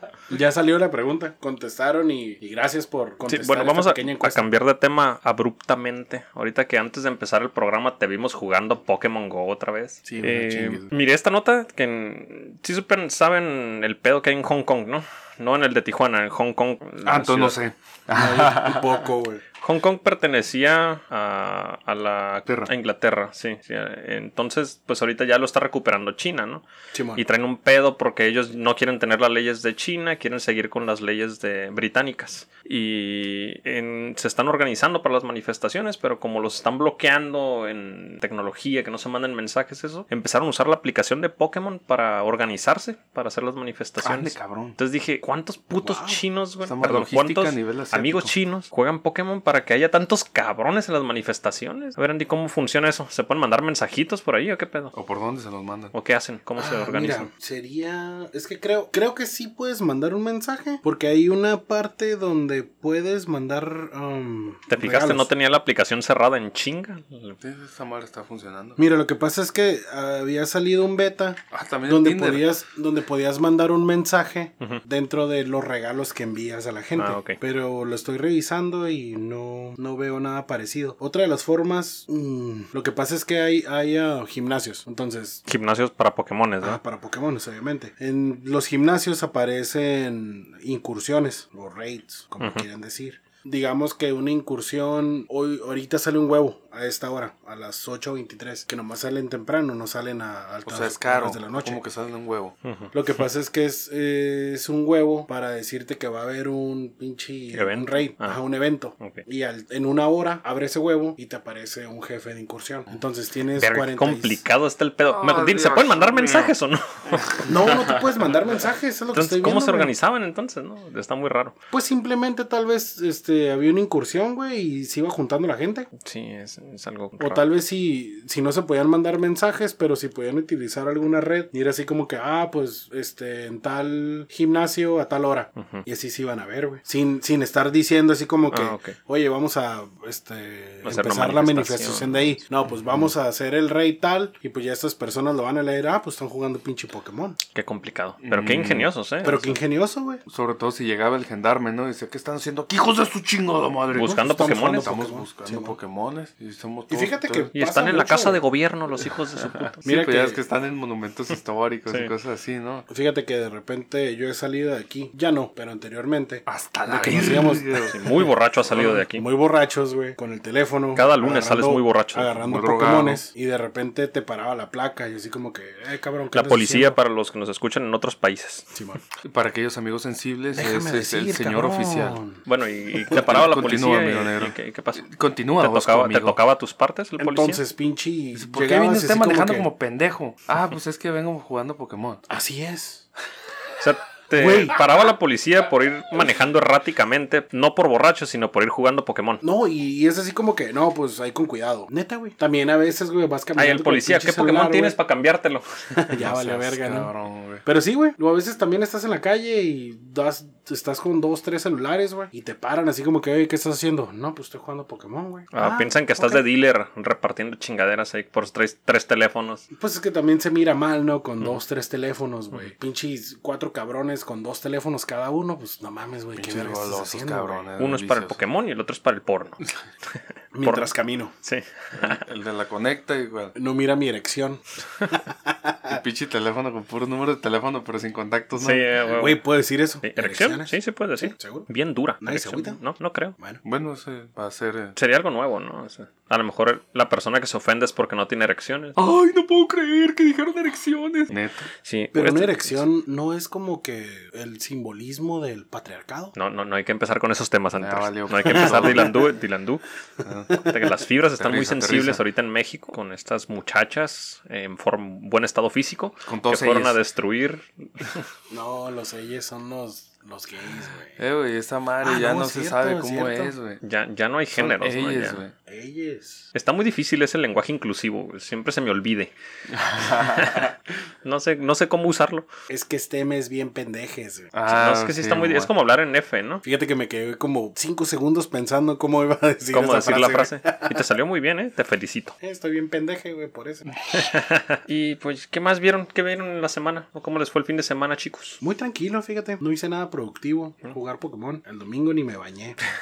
Ya salió la pregunta. Contestaron y, y gracias por Sí, contestar. bueno, esta vamos a, pequeña a encuesta. cambiar de tema abruptamente. Ahorita que antes de empezar el programa te vimos jugando Pokémon Go otra vez. Sí, me Eh, chingues. miré esta nota que en- sí supen- saben el pedo que hay en Hong Kong, ¿no? No en el de Tijuana, en Hong Kong. la Ah, entonces no ciudad. sé. Ay, Un poco, güey. Hong Kong pertenecía a, a la Inglaterra. a Inglaterra, sí, sí. Entonces, pues ahorita ya lo está recuperando China, ¿no? Simón. Y traen un pedo porque ellos no quieren tener las leyes de China, quieren seguir con las leyes de británicas. Y en- se están organizando para las manifestaciones, pero como los están bloqueando en tecnología, que no se manden mensajes, eso, empezaron a usar la aplicación de Pokémon para organizarse, para hacer las Ande, manifestaciones. Ah, cabrón. Entonces dije, ¿cuántos putos Wow. chinos, güey? Esa Perdón, logística a ¿cuántos nivel asiático. amigos chinos juegan Pokémon para que haya tantos cabrones en las manifestaciones? A ver, Andy, ¿cómo funciona eso? ¿Se pueden mandar mensajitos por ahí o qué pedo? ¿O por dónde se los mandan? ¿O qué hacen? ¿Cómo se Ah, organizan? mira, sería. Es que creo, creo que sí puedes mandar un mensaje. Porque hay una parte donde puedes mandar. um, ¿Te fijaste? regalos. No tenía la aplicación cerrada en chinga. Entonces, Esa madre está funcionando. Mira, lo que pasa es que había salido un beta. Ah, también en Donde Tinder. podías, donde podías mandar un mensaje Ujú. dentro de los regalos que envías a la gente. Ah, ok. Pero lo estoy revisando y no, no veo nada parecido. Otra de las formas, mm, lo que pasa es que hay, hay ah, gimnasios. Entonces, Gimnasios para Pokémones, ¿no? Ah, para Pokémon, obviamente. En los gimnasios aparecen incursiones o raids, como Ujú. quieran decir. Digamos que una incursión, hoy, ahorita sale un huevo a esta hora, a las 8.23, que nomás salen temprano, no salen a O altas sea, es caro. horas de la noche. Como que salen un huevo. Ujú. Lo que pasa es que es, es un huevo para decirte que va a haber un pinche Evento. un raid, Ah. ajá, un evento. Ok. Y al- en una hora abre ese huevo y te aparece un jefe de incursión. Entonces tienes Verga, 40 y- complicado está el pedo. Oh, Me- Dil, ¿Se Dios pueden mandar mío. mensajes o no? No, no te puedes mandar mensajes, es lo que Entonces, estoy ¿cómo viendo, se güey. organizaban entonces? No, está muy raro. Pues simplemente tal vez este había una incursión, güey, y se iba juntando la gente. Sí, es, es algo O raro. tal vez si, si no se podían mandar mensajes, pero si podían utilizar alguna red. Y era así como que, ah, pues, este, en tal gimnasio a tal hora. Ujú. Y así se iban a ver, güey. Sin, sin estar diciendo así como que, Ah, ok. oye, vamos a, Hacer este, una empezar la manifestación. manifestación de ahí. No, pues vamos a hacer el rey tal. Y pues ya estas personas lo van a leer, ah, pues están jugando pinche Pokémon. Qué complicado. Pero qué Mm. ingeniosos, ¿eh? Pero qué ingenioso, güey. Sobre todo si llegaba el gendarme, ¿no? Y decía, ¿qué están haciendo? aquí, hijos de su chingada madre? Buscando Estamos Pokémones. jugando- Estamos Pokémon. buscando Sí, Pokémones. Y, somos Y fíjate todos- que- Y están pasa en la mucho, casa de güey. gobierno los hijos de su puta. Sí, Mira pues ya que- es que están en monumentos históricos Sí. y cosas así, ¿no? Fíjate que de repente yo he salido de aquí, ya no, pero anteriormente, Hasta la la que nos íbamos- Sí, muy borracho ha salido de aquí. muy borrachos, güey, con el teléfono. Cada lunes agarrando- sales muy borracho. Agarrando Muy drogado. Pokémones y de repente te paraba la placa y así como que, eh, cabrón, ¿qué La andas policía haciendo? para los que nos escuchan en otros países. Simón. Para aquellos amigos sensibles, Déjame es, es el decir, señor cabrón. oficial. Bueno, y, y te paraba la Continúa, policía. amigo y- negro. y qué, qué pasó? Continúa ¿Te vos tocaba, ¿Te conmigo. tocaba tus partes el policía? Entonces, pinche. y ¿Por qué llegabas viene y usted así como manejando que, como, pendejo? Ah, pues es que vengo jugando Pokémon. Así es. O sea, te Güey. paraba la policía por ir manejando erráticamente, no por borracho, sino por ir jugando Pokémon. No, y, y es así como que, no, pues ahí con cuidado. Neta, güey. También a veces, güey, vas Ay, caminando. el policía, ¿qué Pokémon tienes para cambiártelo? para.? Ah, ya No vale seas verga, ¿no? cabrón, güey. Pero sí, güey. luego A veces también estás en la calle y das, estás con dos, tres celulares, güey. Y te paran así como que, oye, ¿qué estás haciendo? No, pues estoy jugando Pokémon, güey. Ah, piensan que estás de dealer repartiendo chingaderas ahí por tres, tres teléfonos. Pues es que también se mira mal, ¿no? Con dos, tres teléfonos, güey. Pinches cuatro cabrones con dos teléfonos cada uno. Pues no mames, güey. ¿Qué Pinches verga estás golosos, haciendo, güey? cabrones. Uno es para el viciosos. Pokémon y el otro es para el porno. Mientras camino. Sí. El de la conecta, igual. No mira mi erección. Ah. El pinche teléfono con puro número de teléfono, pero sin contactos, ¿no? Sí, eh, güey. Güey, ¿puedo decir eso? Sí, ¿Erección? ¿Erecciones? Sí, se puede decir. Sí, seguro. Bien dura. ¿Nadie se erección. agüita? No, no creo. Bueno. Bueno, ese va a ser. eh, Sería algo nuevo, ¿no? O sea, a lo mejor la persona que se ofende es porque no tiene erecciones. Ah, Ay, no puedo creer que dijeron erecciones. Neta. Sí. Pero este- una erección no es como que el simbolismo del patriarcado. No, no, no hay que empezar con esos temas antes. valió. No hay que empezar Dilandú, Dilandú. Fíjate que las fibras están muy Aterriza, sensibles aterriza. ahorita en México con estas muchachas en form- buen estado físico Con que todos fueron ellos. a destruir. No, los ellos son los, los gays, güey. Eh, güey, esa madre Ah, ya no, no, es se cierto, sabe es cómo cierto. es, güey. Ya, ya no hay Son géneros, ¿no? ellas, Ya- güey. Ellos. Está muy difícil ese lenguaje inclusivo, güey. siempre se me olvide. no sé, no sé cómo usarlo. Es que este mes bien pendejes, güey. Ah, No, es que sí, está muy, güey. es como hablar en F, ¿no? Fíjate que me quedé como cinco segundos pensando cómo iba a decir cómo esa decir la frase. güey. Y te salió muy bien, ¿eh? Te felicito. Eh, Estoy bien pendeje, güey, por eso. Y pues, ¿qué más vieron? ¿Qué vieron en la semana? ¿O cómo les fue el fin de semana, chicos? Muy tranquilo, fíjate. No hice nada productivo. Jugar Pokémon. El domingo ni me bañé.